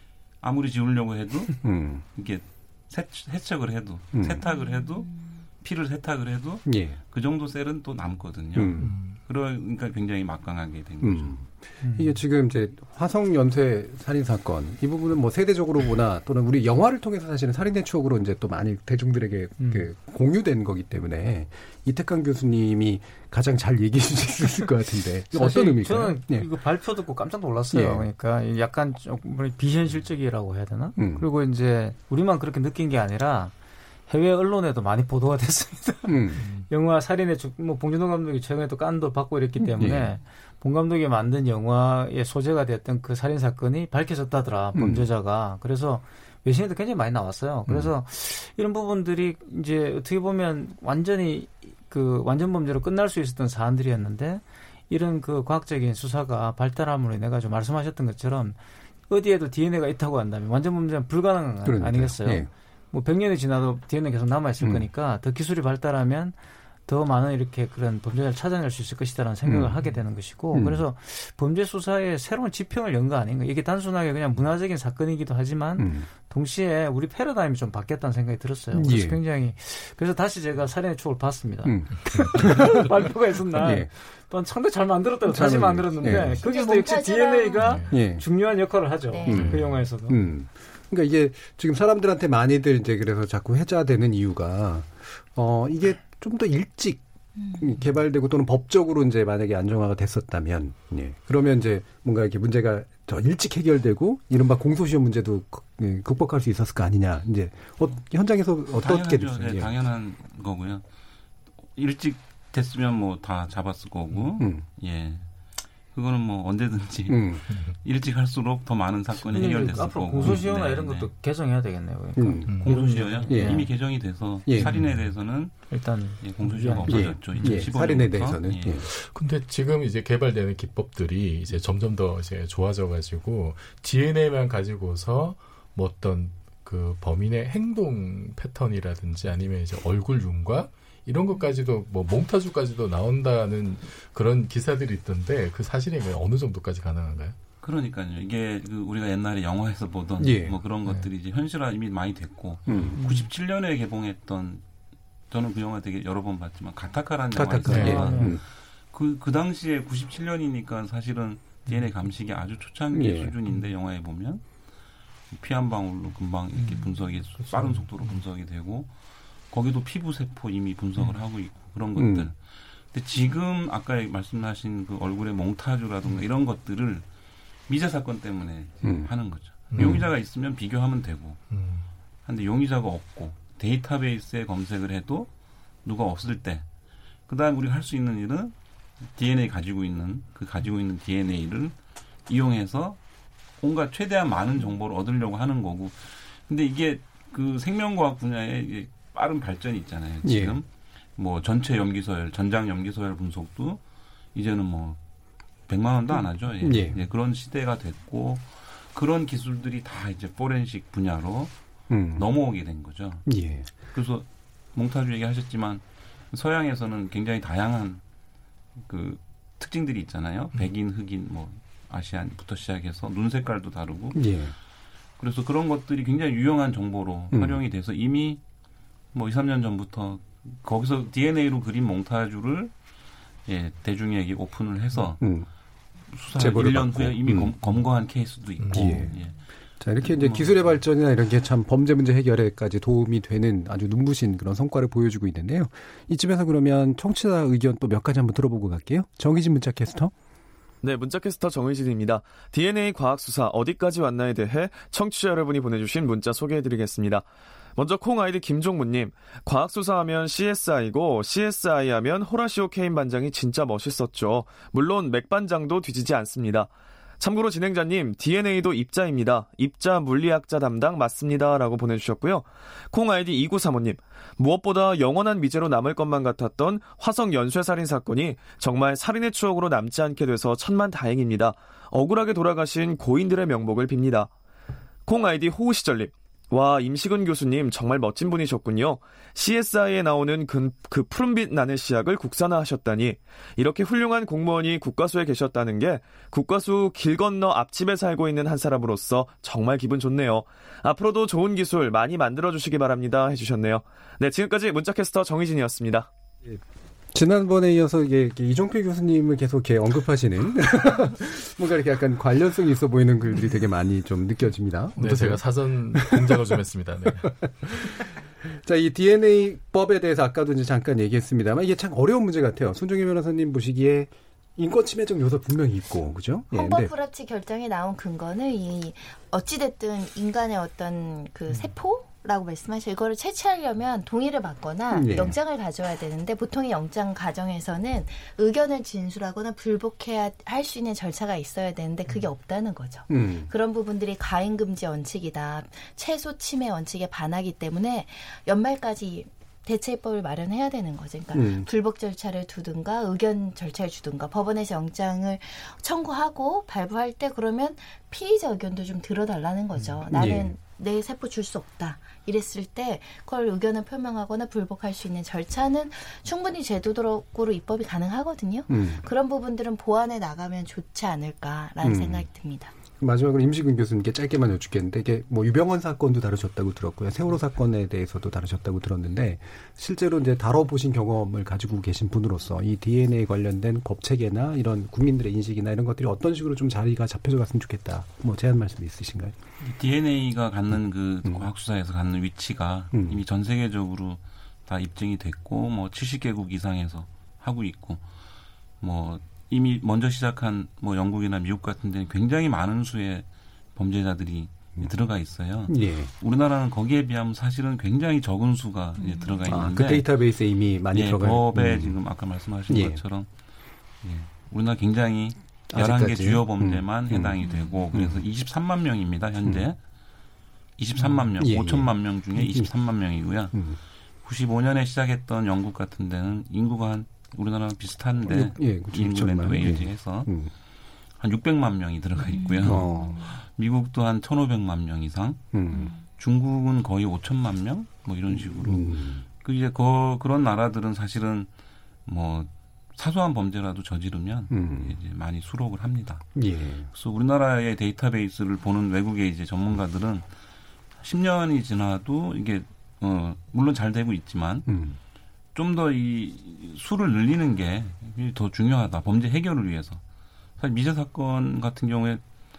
아무리 지우려고 해도 음. 이게 세, 세척을 해도 음. 세탁을 해도 피를 세탁을 해도 예. 그 정도 셀은 또 남거든요. 음. 그러니까 굉장히 막강하게 된 거죠. 음. 이게 지금 이제 화성 연쇄 살인 사건 이 부분은 뭐 세대적으로 보나 또는 우리 영화를 통해서 사실은 살인의 추억으로 이제 또 많이 대중들에게 음. 그 공유된 거기 때문에 이태강 교수님이 가장 잘 얘기해 주실 수 있을 것 같은데 어떤 의미일까요? 저는 예. 이거 발표 듣고 깜짝 놀랐어요. 예. 그러니까 약간 좀 비현실적이라고 해야 되나? 음. 그리고 이제 우리만 그렇게 느낀 게 아니라 해외 언론에도 많이 보도가 됐습니다. 음. 영화 살인의 뭐 봉준호 감독이 최근에도 깐도 받고 이랬기 때문에 예. 봉 감독이 만든 영화의 소재가 됐던 그 살인 사건이 밝혀졌다더라 음. 범죄자가 그래서 외신에도 굉장히 많이 나왔어요. 그래서 음. 이런 부분들이 이제 어떻게 보면 완전히 그 완전 범죄로 끝날 수 있었던 사안들이었는데 이런 그 과학적인 수사가 발달함으로 인해 가지고 말씀하셨던 것처럼 어디에도 DNA가 있다고 한다면 완전 범죄는 불가능한 그러니까요. 아니겠어요? 네. 뭐 100년이 지나도 DNA 계속 남아 있을 음. 거니까 더 기술이 발달하면 더 많은 이렇게 그런 범죄자를 찾아낼 수 있을 것이다라는 생각을 음. 하게 되는 것이고 음. 그래서 범죄 수사에 새로운 지평을 연 거 아닌가 이게 단순하게 그냥 문화적인 사건이기도 하지만 음. 동시에 우리 패러다임이 좀 바뀌었다는 생각이 들었어요. 그래서 예. 굉장히 그래서 다시 제가 살인의 추억을 봤습니다. 음. 발표가 있었나 예. 또 상당히 잘 만들었다고 다시 만들었는데 예. 거기서도 역시 DNA가 예. 중요한 역할을 하죠. 네. 그 영화에서도. 음. 그러니까 이게 지금 사람들한테 많이들 이제 그래서 자꾸 회자되는 이유가 어 이게 좀 더 일찍 음. 개발되고 또는 법적으로 이제 만약에 안정화가 됐었다면 예. 그러면 이제 뭔가 이렇게 문제가 더 일찍 해결되고 이른바 공소시효 문제도 예, 극복할 수 있었을 거 아니냐 이제 어, 현장에서 어떻게 됐어요? 네, 예. 당연한 거고요. 일찍 됐으면 뭐 다 잡았을 거고 음. 예 그거는 뭐 언제든지 음. 일찍 할수록 더 많은 사건이 해결됐을 앞으로 거고. 공소시효나 네, 이런 것도 네. 개정해야 되겠네요. 그러니까. 음. 음. 공소시효요? 예. 이미 개정이 돼서 예. 살인에 대해서는 일단 예, 공소시효가 예. 없어졌죠. 예. 2015년부터. 살인에 대해서는. 예. 근데 지금 이제 개발되는 기법들이 이제 점점 더 이제 좋아져가지고 DNA만 가지고서 뭐 어떤 그 범인의 행동 패턴이라든지 아니면 이제 얼굴 윤곽 이런 것까지도 뭐 몽타주까지도 나온다는 그런 기사들이 있던데 그 사실이 어느 정도까지 가능한가요? 그러니까요. 이게 그 우리가 옛날에 영화에서 보던 예. 뭐 그런 네. 것들이 이제 현실화 이미 많이 됐고 음. 97년에 개봉했던 저는 그 영화 되게 여러 번 봤지만 가타카라는 영화 있어요. 예. 음. 그, 그 당시에 97년이니까 사실은 DNA 감식이 아주 초창기 예. 수준인데 영화에 보면 피 한 방울로 금방 이렇게 음. 분석이 빠른 속도로 분석이 되고 거기도 피부 세포 이미 분석을 음. 하고 있고 그런 것들. 음. 근데 지금 아까 말씀하신 그 얼굴의 몽타주라든가 이런 것들을 미제 사건 때문에 음. 하는 거죠. 음. 용의자가 있으면 비교하면 되고. 음. 근데 용의자가 없고 데이터베이스에 검색을 해도 누가 없을 때 그다음 우리가 할 수 있는 일은 DNA 가지고 있는 그 가지고 있는 DNA를 이용해서 온갖 최대한 많은 정보를 얻으려고 하는 거고. 근데 이게 그 생명과학 분야에 빠른 발전이 있잖아요. 예. 지금 예. 뭐 전체 염기서열, 전장 염기서열 분석도 이제는 뭐 100만 원도 안 하죠. 예. 예. 예. 그런 시대가 됐고 그런 기술들이 다 이제 포렌식 분야로 음. 넘어오게 된 거죠. 예. 그래서 몽타주 얘기하셨지만 서양에서는 굉장히 다양한 그 특징들이 있잖아요. 음. 백인, 흑인, 뭐 아시안부터 시작해서 눈 색깔도 다르고. 예. 그래서 그런 것들이 굉장히 유용한 정보로 음. 활용이 돼서 이미 뭐 2, 3년 전부터 거기서 DNA로 그린 몽타주를 예, 대중에게 오픈을 해서 음. 수사 1년 후에 이미 음. 검, 거한 케이스도 있고. 예. 예. 자, 이렇게 이제 뭐 기술의 발전이나 이런 게 참 범죄 문제 해결에까지 도움이 되는 아주 눈부신 그런 성과를 보여주고 있는데요. 이쯤에서 그러면 청취자 의견 또 몇 가지 한번 들어보고 갈게요. 정희진 문자 캐스터. 네, 문자캐스터 정의진입니다. DNA 과학 수사 어디까지 왔나에 대해 청취자 여러분이 보내주신 문자 소개해드리겠습니다. 먼저 콩 아이디 김종무님, 과학수사하면 CSI고 CSI 하면 호라시오 케인 반장이 진짜 멋있었죠. 물론 맥 반장도 뒤지지 않습니다. 참고로 진행자님, DNA도 입자입니다. 입자 물리학자 담당 맞습니다. 라고 보내주셨고요. 콩 아이디 2935님, 무엇보다 영원한 미제로 남을 것만 같았던 화성 연쇄 살인 사건이 정말 살인의 추억으로 남지 않게 돼서 천만 다행입니다. 억울하게 돌아가신 고인들의 명복을 빕니다. 콩 아이디 호우시절님, 와, 임식은 교수님 정말 멋진 분이셨군요. CSI에 나오는 그, 그 푸른빛 나는 시약을 국산화하셨다니 이렇게 훌륭한 공무원이 국과수에 계셨다는 게 국과수 길 건너 앞집에 살고 있는 한 사람으로서 정말 기분 좋네요. 앞으로도 좋은 기술 많이 만들어 주시기 바랍니다 해주셨네요. 네, 지금까지 문자캐스터 정희진이었습니다. 예, 지난번에 이어서 이게 이종필 교수님을 계속 이렇게 언급하시는 뭔가 이렇게 약간 관련성이 있어 보이는 글들이 되게 많이 좀 느껴집니다. 네, 제가 사전 공작을 좀 했습니다. 네. 자, 이 DNA 법에 대해서 아까도 이제 잠깐 얘기했습니다만 이게 참 어려운 문제 같아요. 손정희 변호사님 보시기에 인권 침해적 요소 분명히 있고 그죠? 예, 헌법 불합치 결정이 나온 근거는 이 어찌 됐든 인간의 어떤 그 음. 세포 라고 말씀하셔 이거를 채취하려면 동의를 받거나 네. 영장을 가져와야 되는데 보통의 영장 과정에서는 의견을 진술하거나 불복해야 할 수 있는 절차가 있어야 되는데 그게 음. 없다는 거죠. 음. 그런 부분들이 가행 금지 원칙이다. 최소 침해 원칙에 반하기 때문에 연말까지 대체법을 마련해야 되는 거죠. 그러니까 음. 불복 절차를 두든가 의견 절차를 주든가 법원에서 영장을 청구하고 발부할 때 그러면 피의자 의견도 좀 들어달라는 거죠. 음. 나는 예. 내 세포 줄 수 없다. 이랬을 때 그걸 의견을 표명하거나 불복할 수 있는 절차는 충분히 제도적으로 입법이 가능하거든요. 음. 그런 부분들은 보완해 나가면 좋지 않을까라는 음. 생각이 듭니다. 마지막으로 임시근 교수님께 짧게만 여쭙겠는데 이게 뭐 유병원 사건도 다루셨다고 들었고요. 세월호 사건에 대해서도 다루셨다고 들었는데 실제로 이제 다뤄보신 경험을 가지고 계신 분으로서 이 DNA 관련된 법 체계나 이런 국민들의 인식이나 이런 것들이 어떤 식으로 좀 자리가 잡혀져 갔으면 좋겠다. 뭐 제안 말씀 있으신가요? DNA가 갖는 그 음. 과학수사에서 갖는 위치가 음. 이미 전 세계적으로 다 입증이 됐고 뭐 70개국 이상에서 하고 있고 뭐 이미 먼저 시작한 뭐 영국이나 미국 같은 데는 굉장히 많은 수의 범죄자들이 음. 들어가 있어요. 예. 우리나라는 거기에 비하면 사실은 굉장히 적은 수가 음. 들어가 있는데 아, 그 데이터베이스에 이미 많이 예, 들어가 법에 음. 지금 아까 말씀하신 예. 것처럼 예. 우리나라 굉장히 11개 주요 범죄만 음. 해당이 음. 되고 그래서 23만 명입니다. 현재 23만 명, 예, 5천만 예. 명 중에 23만 명이고요. 95년에 시작했던 영국 같은 데는 인구가 한 우리나라랑 비슷한데 예. 잉글랜드, 웨일즈 해서 음. 한 600만 명이 들어가 있고요. 어. 미국도 한 1,500만 명 이상. 음. 중국은 거의 5천만 명? 뭐 이런 식으로. 음. 그 이제 그, 그런 나라들은 사실은 뭐 사소한 범죄라도 저지르면 음. 이제 많이 수록을 합니다. 예. 그래서 우리나라의 데이터베이스를 보는 외국의 이제 전문가들은 10년이 지나도 이게 어 물론 잘 되고 있지만 음. 좀 더 이 수를 늘리는 게 더 중요하다. 범죄 해결을 위해서. 사실 미제 사건 같은 경우에